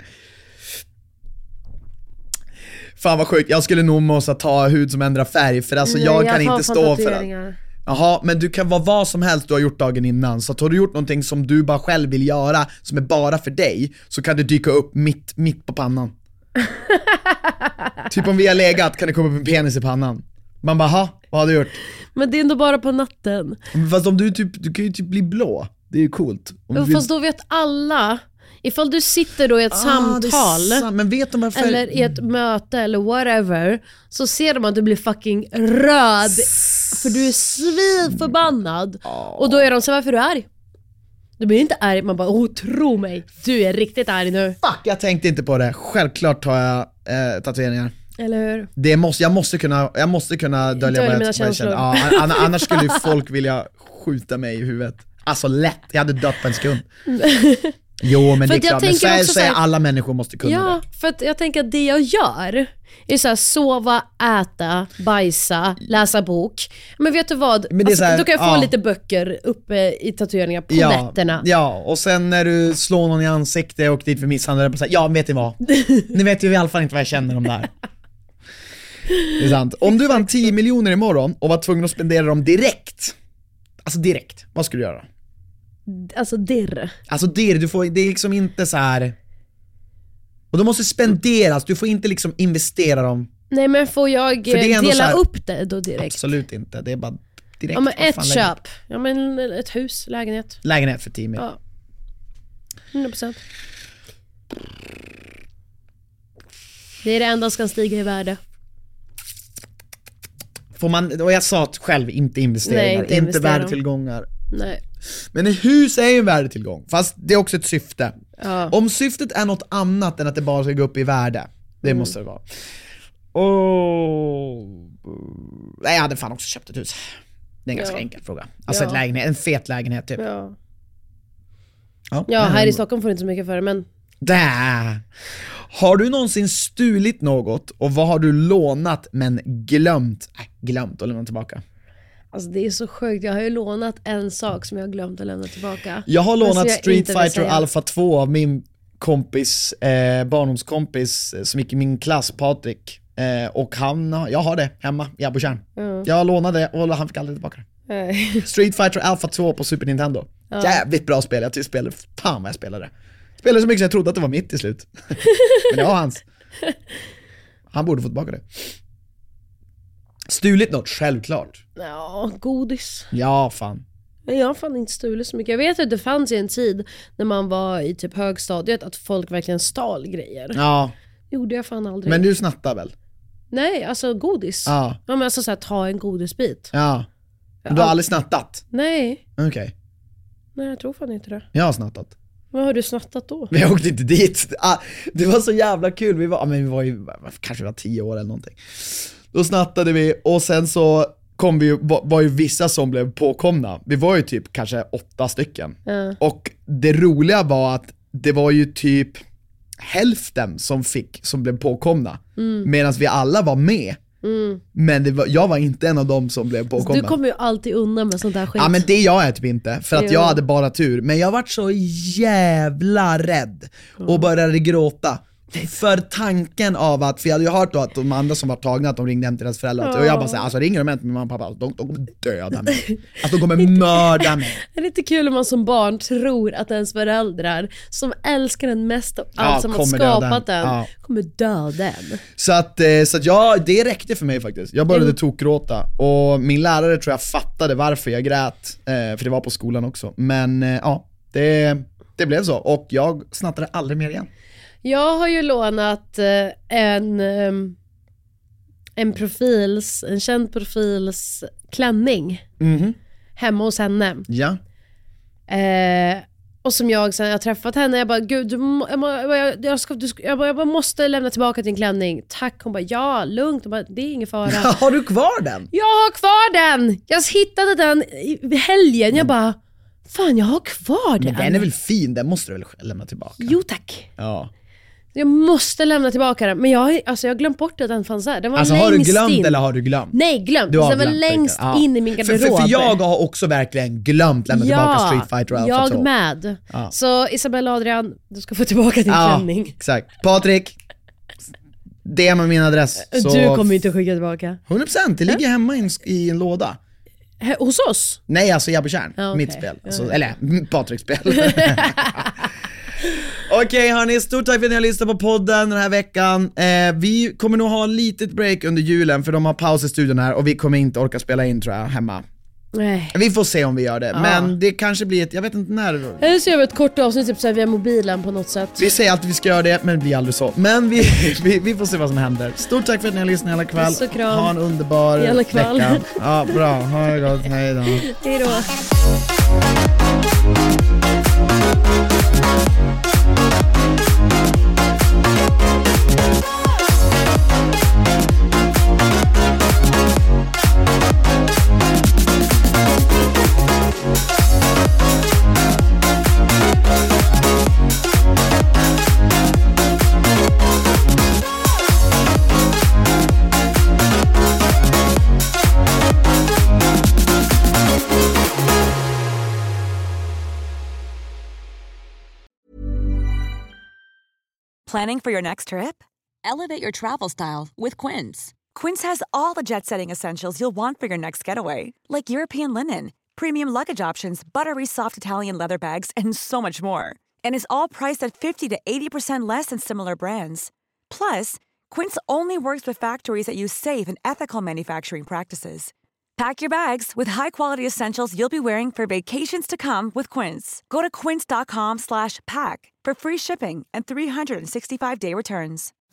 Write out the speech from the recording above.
Fan vad sjukt, jag skulle nog måste ta hud som ändrar färg för alltså Nej, jag kan har inte fan stå för det. tatueringar. Jaha, men du kan vara vad som helst du har gjort dagen innan, så att har du gjort någonting som du bara själv vill göra, som är bara för dig, så kan det dyka upp mitt, mitt på pannan. typ om vi har legat kan det komma upp en penis i pannan. Man bara, ha, vad har du gjort? Men det är ändå bara på natten. Men Fast om du typ, du kan ju typ bli blå. Det är ju coolt. Om du vill- Fast då vet alla, ifall du sitter då i ett Ah, det är samtal sant. men vet de varför? eller i ett möte eller whatever, så ser de att du blir fucking röd för du är svinförbannad. Och då är de så här, varför är du arg? Du blir inte arg, man bara oh, tro mig, du är riktigt arg nu. Fuck, jag tänkte inte på det. Självklart tar jag eh, tatueringar. Eller hur? Det måste, jag, måste kunna, jag måste kunna dölja Dölja vad jag, mina vad jag känner. känslor. Ja, an- an- annars skulle ju folk vilja skjuta mig i huvudet. Alltså lätt, jag hade dött på en sekund. Jo men det För är att jag klart, men tänker så är, också så är så här- alla människor måste kunna Ja, för att jag tänker att det jag gör är så här, sova, äta, bajsa, läsa bok. Men vet du vad? Alltså, Men det är så här, då kan jag få ja. lite böcker uppe i tatueringar på det. nätterna. ja, och sen när du slår någon i ansiktet och åker dit för misshandel, bara så här, ja men vet ni vad? Ni vet ju i alla fall inte vad jag känner om det här. Det är sant. Om du vann 10 miljoner imorgon och var tvungen att spendera dem direkt, alltså direkt, vad skulle du göra? Alltså dirr. Alltså det, du får, det är liksom inte så här. Och de måste spenderas, du får inte liksom investera dem. Nej men får jag För det är eh, ändå så dela här- upp det då direkt? Absolut inte, det är bara direkt. Ja men Vad ett fan, lägen- köp. Ja men ett hus, lägenhet. Lägenhet för 10 miljoner. Ja. 100%. Det är det enda som kan stiga i värde. Får man, och jag sa att själv, inte investeringar, Nej, inte inte, investera. värdetillgångar. Nej. Men ett hus är ju en värdetillgång, fast det är också ett syfte. Ja. Om syftet är något annat än att det bara ska gå upp i värde, det Mm. måste det vara. Oh. Nej, jag hade fan också köpt ett hus. Det är en ganska Ja. enkel fråga. Alltså Ja. ett lägenhet, en fet lägenhet typ. Ja. Ja, ja, här i Stockholm får du inte så mycket för det men Där. Har du någonsin stulit något och vad har du lånat men glömt? Äh, glömt och lämnat tillbaka. Alltså det är så sjukt, jag har ju lånat en sak som jag har glömt att lämna tillbaka. Jag har Men som lånat Alltså, jag Street inte vill Fighter säga. Alpha 2 av min kompis, eh, barndomskompis eh, som gick i min klass, Patrik. Eh, och han, har- jag har det hemma i Abotjärn. Jag lånade det och han fick aldrig tillbaka det. Nej. Street Fighter Alpha 2 på Super Nintendo. Jävligt bra spel, jag tycker spelade, fan vad jag spelade. Spelade så mycket så jag trodde att det var mitt till slut. Men det var hans. Han borde få tillbaka det. Stulit något, självklart. Ja, godis. Ja, fan. Men Jag har fan inte stulit så mycket. Jag vet att det fanns ju en tid när man var i typ högstadiet att folk verkligen stal grejer. Ja, Det gjorde jag fan aldrig. men du snattar väl? Nej, alltså godis. Ja. Ja men alltså såhär, ta en godisbit. Ja. Men du har aldrig snattat? Nej, Okej. nej jag tror fan inte det. Jag har snattat. Vad har du snattat då? Men jag åkte inte dit. Ah, Det var så jävla kul, vi var, ja, men vi var ju, kanske vi var tio år eller någonting. Då snattade vi och sen så kom vi, ju- var var ju vissa som blev påkomna. Vi var ju typ kanske åtta stycken. Och det roliga var att det var ju typ hälften som fick, som blev påkomna. Medan vi alla var med. Men det var, jag var inte en av dem som blev påkomna. Alltså, Du kommer ju alltid undan med sånt där skit. Ja men det jag är typ inte, för att Jo. jag hade bara tur. Men jag vart så jävla rädd och började gråta. För tanken av att, för jag hade ju hört då att de andra som var tagna, att de ringde hem till deras föräldrar. Och jag bara såhär, alltså ringer de hem till min mamma och pappa, alltså, de, de kommer döda mig. Alltså de kommer mörda mig. Det är lite kul om man som barn tror att ens föräldrar, som älskar den mest av allt, Ja, som har kommer döda skapat den. den, Ja. kommer döda den. Så att, eh, så att jag, det räckte för mig faktiskt. Jag började tokgråta och min lärare tror jag fattade varför jag grät, eh, för det var på skolan också. Men eh, ja, det, det blev så. Och jag snattade aldrig mer igen. Jag har ju lånat eh, en, eh, en profils, en känd profils Mhm. klänning hemma hos henne. Ja. Eh, Och som jag, sen jag har träffat henne, jag bara gud, du, må- jag, bara, jag, bara, jag, jag, ska, du, ska- jag, bara, jag bara måste lämna tillbaka din klänning. Tack, hon bara ja, lugnt. Hon bara, det är ingen fara. Har du kvar den? jag har kvar den! Jag hittade den i helgen, jag bara, fan jag har kvar den. Men den är väl fin, den måste du väl lämna tillbaka? Jo tack. Ja. Jag måste lämna tillbaka den, men jag har alltså, jag har glömt bort att den fanns där. Den var Alltså längst har du glömt in. eller har du glömt? Nej, glömt. Du har den var glömt, längst verkligen. Ja. in i min garderob. För, för, för jag har också verkligen glömt lämna tillbaka Street Fighter och Alpha jag Troll. med. Ja. Så Isabella och Adrian, du ska få tillbaka din Ja, klänning. exakt. Patrik, det med min adress. Så Du kommer ju inte skicka tillbaka. 100% det ligger hemma i en, i en låda. He- Hos oss? Nej, alltså Ebba Tjärn. Ja, okej. Mitt spel. Alltså, eller mm, Patriks spel. Okej hörni, stort tack för att ni har lyssnat på podden den här veckan. Eh, vi kommer nog ha litet break under julen för de har paus i studion här och vi kommer inte orka spela in tror jag, hemma. Nej. Vi får se om vi gör det, men det kanske blir ett, jag vet inte när. Eller så gör vi ett kort avsnitt typ såhär via mobilen på något sätt. Vi säger alltid att vi ska göra det, men det blir aldrig så. Men vi, vi, vi får se vad som händer. Stort tack för att ni har lyssnat hela kväll. Puss och kram. Ha en underbar Hela kväll. vecka. Ja, bra. Ha det gott. Hej då. Hejdå. Planning for your next trip? Elevate your travel style with Quince. Quince has all the jet setting essentials you'll want for your next getaway, like European linen, premium luggage options, buttery soft Italian leather bags, and so much more. And is all priced at 50 to 80% less than similar brands. Plus, Quince only works with factories that use safe and ethical manufacturing practices. Pack your bags with high-quality essentials you'll be wearing for vacations to come with Quince. Go to quince.com slash pack for free shipping and 365-day returns.